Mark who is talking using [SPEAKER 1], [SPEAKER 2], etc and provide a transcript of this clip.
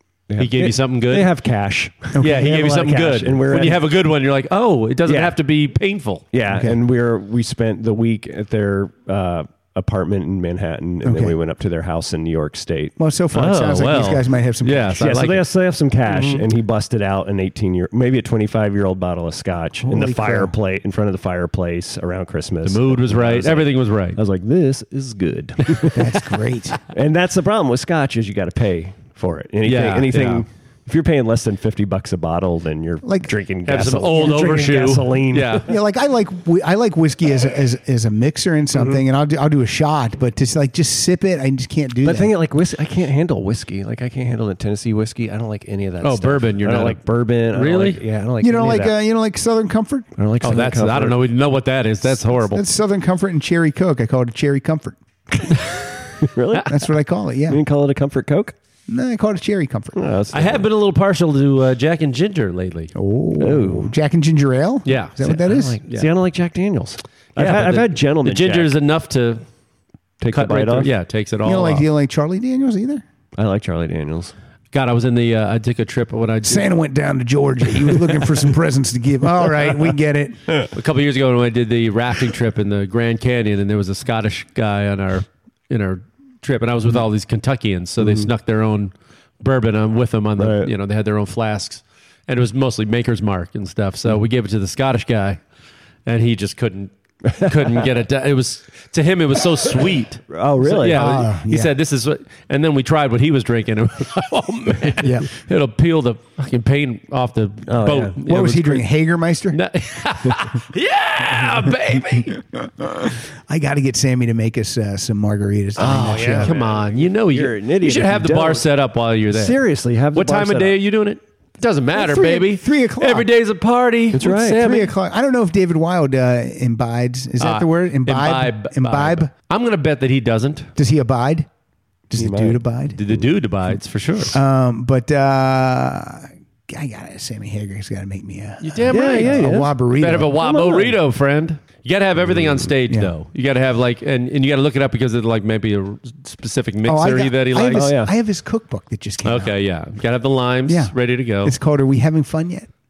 [SPEAKER 1] they
[SPEAKER 2] He gave you something good?
[SPEAKER 1] They have cash. They
[SPEAKER 2] Yeah, he
[SPEAKER 1] have
[SPEAKER 2] gave
[SPEAKER 1] a
[SPEAKER 2] you
[SPEAKER 1] lot of
[SPEAKER 2] something
[SPEAKER 1] cash,
[SPEAKER 2] good.
[SPEAKER 1] and we're
[SPEAKER 2] when
[SPEAKER 1] at
[SPEAKER 2] you have a good one, you're like, oh, it doesn't
[SPEAKER 1] Yeah.
[SPEAKER 2] have to be painful.
[SPEAKER 1] Yeah, and we're we spent the week at their uh, apartment in Manhattan, and then
[SPEAKER 3] Okay.
[SPEAKER 1] we went up to their house in New York State.
[SPEAKER 3] Well, so far it sounds like these guys might have some
[SPEAKER 1] Yeah,
[SPEAKER 3] cash.
[SPEAKER 1] yeah. so they have, they have some cash,
[SPEAKER 3] Mhm.
[SPEAKER 1] and he busted out an eighteen year, maybe a twenty five year old bottle of scotch in
[SPEAKER 2] Holy
[SPEAKER 1] the
[SPEAKER 2] crap.
[SPEAKER 1] fireplace in front of the fireplace around Christmas.
[SPEAKER 2] The mood was
[SPEAKER 1] And I
[SPEAKER 2] right.
[SPEAKER 1] like-
[SPEAKER 2] Everything was right.
[SPEAKER 1] I was like, this is good.
[SPEAKER 3] that's great.
[SPEAKER 1] and that's the problem with scotch is you got to pay for it. Anything,
[SPEAKER 2] Yeah,
[SPEAKER 1] anything.
[SPEAKER 2] yeah.
[SPEAKER 1] If you're paying less than fifty bucks a bottle, then you're like drinking
[SPEAKER 2] Have some
[SPEAKER 1] gasol-
[SPEAKER 2] old
[SPEAKER 1] you're drinking
[SPEAKER 2] overshoe.
[SPEAKER 1] gasoline.
[SPEAKER 2] Yeah.
[SPEAKER 3] yeah, like I like whi- I like whiskey as a, as as a mixer in something, and I'll do, I'll do a shot, but just like just sip it, I just can't do
[SPEAKER 1] But
[SPEAKER 3] that.
[SPEAKER 1] thing like whiskey, I can't handle whiskey. Like I can't handle the Tennessee whiskey. I don't like any of that.
[SPEAKER 2] Oh,
[SPEAKER 1] stuff.
[SPEAKER 2] bourbon, you're
[SPEAKER 1] I don't
[SPEAKER 2] not a-
[SPEAKER 1] like bourbon. I don't
[SPEAKER 2] Really?
[SPEAKER 1] like- yeah, I don't like.
[SPEAKER 3] you don't
[SPEAKER 1] any
[SPEAKER 3] like
[SPEAKER 1] of that.
[SPEAKER 3] uh, you don't like Southern Comfort?
[SPEAKER 1] I don't like.
[SPEAKER 2] Oh,
[SPEAKER 1] Southern
[SPEAKER 2] that's I
[SPEAKER 1] Comfort.
[SPEAKER 2] don't know. We know what that is. That's horrible.
[SPEAKER 3] That's Southern Comfort and Cherry Coke. I call it a Cherry Comfort.
[SPEAKER 1] really?
[SPEAKER 3] That's what I call it. Yeah.
[SPEAKER 1] You didn't call it a Comfort Coke?
[SPEAKER 3] No, I call it a Cherry Comfort.
[SPEAKER 2] I have been a little partial to uh, Jack and Ginger lately.
[SPEAKER 3] Oh, Jack and Ginger Ale.
[SPEAKER 2] Yeah.
[SPEAKER 3] Is that what that
[SPEAKER 1] I
[SPEAKER 3] is?
[SPEAKER 1] Like, See, I don't like Jack Daniels. I've
[SPEAKER 2] Yeah,
[SPEAKER 1] had,
[SPEAKER 2] but
[SPEAKER 1] I've
[SPEAKER 2] the-
[SPEAKER 1] had Gentleman
[SPEAKER 2] The ginger
[SPEAKER 1] Jack.
[SPEAKER 2] is enough to
[SPEAKER 1] Take
[SPEAKER 2] cut
[SPEAKER 1] the
[SPEAKER 2] right
[SPEAKER 1] bite
[SPEAKER 2] through-
[SPEAKER 1] off?
[SPEAKER 2] Yeah, takes it all.
[SPEAKER 3] you don't like
[SPEAKER 2] off.
[SPEAKER 3] you don't like Charlie Daniels either.
[SPEAKER 1] I like Charlie Daniels.
[SPEAKER 2] God, I was in the. Uh, I took a trip when I
[SPEAKER 3] Santa went down to Georgia. He was looking for some presents to give. All right, we get it.
[SPEAKER 2] a couple years ago when I did the rafting trip in the Grand Canyon, and there was a Scottish guy on our in our trip, and I was with all these Kentuckians, so they snuck their own bourbon on with them on the. You know, they had their own flasks, and it was mostly Maker's Mark and stuff. So we gave it to the Scottish guy, and he just couldn't. couldn't get it down. It was to him. It was so sweet.
[SPEAKER 1] Oh, really?
[SPEAKER 2] yeah.
[SPEAKER 1] Ah,
[SPEAKER 2] he
[SPEAKER 1] yeah.
[SPEAKER 2] said this is what. And then we tried what he was drinking. And we're like, oh man, yeah. It'll peel the fucking paint off the boat. You
[SPEAKER 3] What
[SPEAKER 2] know,
[SPEAKER 3] was
[SPEAKER 2] it's
[SPEAKER 3] he
[SPEAKER 2] great.
[SPEAKER 3] drinking? Hagermeister.
[SPEAKER 2] yeah, baby.
[SPEAKER 3] I got to get Sammy to make us uh, some margaritas.
[SPEAKER 2] Oh, yeah, come on. You know you,
[SPEAKER 1] You're an idiot
[SPEAKER 2] you should
[SPEAKER 1] if
[SPEAKER 2] have
[SPEAKER 1] you
[SPEAKER 2] the bar
[SPEAKER 1] don't.
[SPEAKER 2] set up while you're there.
[SPEAKER 1] Seriously, have the
[SPEAKER 2] what
[SPEAKER 1] bar
[SPEAKER 2] time
[SPEAKER 1] set
[SPEAKER 2] of day
[SPEAKER 1] up.
[SPEAKER 2] are you doing it? Doesn't matter,
[SPEAKER 3] Three-
[SPEAKER 2] baby.
[SPEAKER 3] three o'clock.
[SPEAKER 2] Every day's a party.
[SPEAKER 1] That's
[SPEAKER 2] with
[SPEAKER 1] right.
[SPEAKER 2] Sammy.
[SPEAKER 3] Three o'clock. I don't know if David Wild uh, imbibes. Is that
[SPEAKER 2] Uh,
[SPEAKER 3] the word? Imbibe.
[SPEAKER 2] imbibe. I'm going to bet that he doesn't.
[SPEAKER 3] Does he abide? Does the dude abide?
[SPEAKER 2] The dude abides for sure.
[SPEAKER 3] Um, but uh, I got it. Sammy Hager's got to make me a
[SPEAKER 2] You damn
[SPEAKER 3] yeah,
[SPEAKER 2] right.
[SPEAKER 3] yeah, yeah. A Waburito.
[SPEAKER 2] Better have a
[SPEAKER 3] Come on.
[SPEAKER 2] waburito, friend. You got to have everything on stage, though. You got to have like, and, and you got to look it up because it's like maybe a specific mixer
[SPEAKER 3] Oh, I got-
[SPEAKER 2] that he
[SPEAKER 3] I have
[SPEAKER 2] likes. Oh,
[SPEAKER 3] his- I have his cookbook that just came.
[SPEAKER 2] okay, yeah. Got to have the limes
[SPEAKER 3] Yeah.
[SPEAKER 2] ready to go.
[SPEAKER 3] It's called "Are We Having Fun Yet?"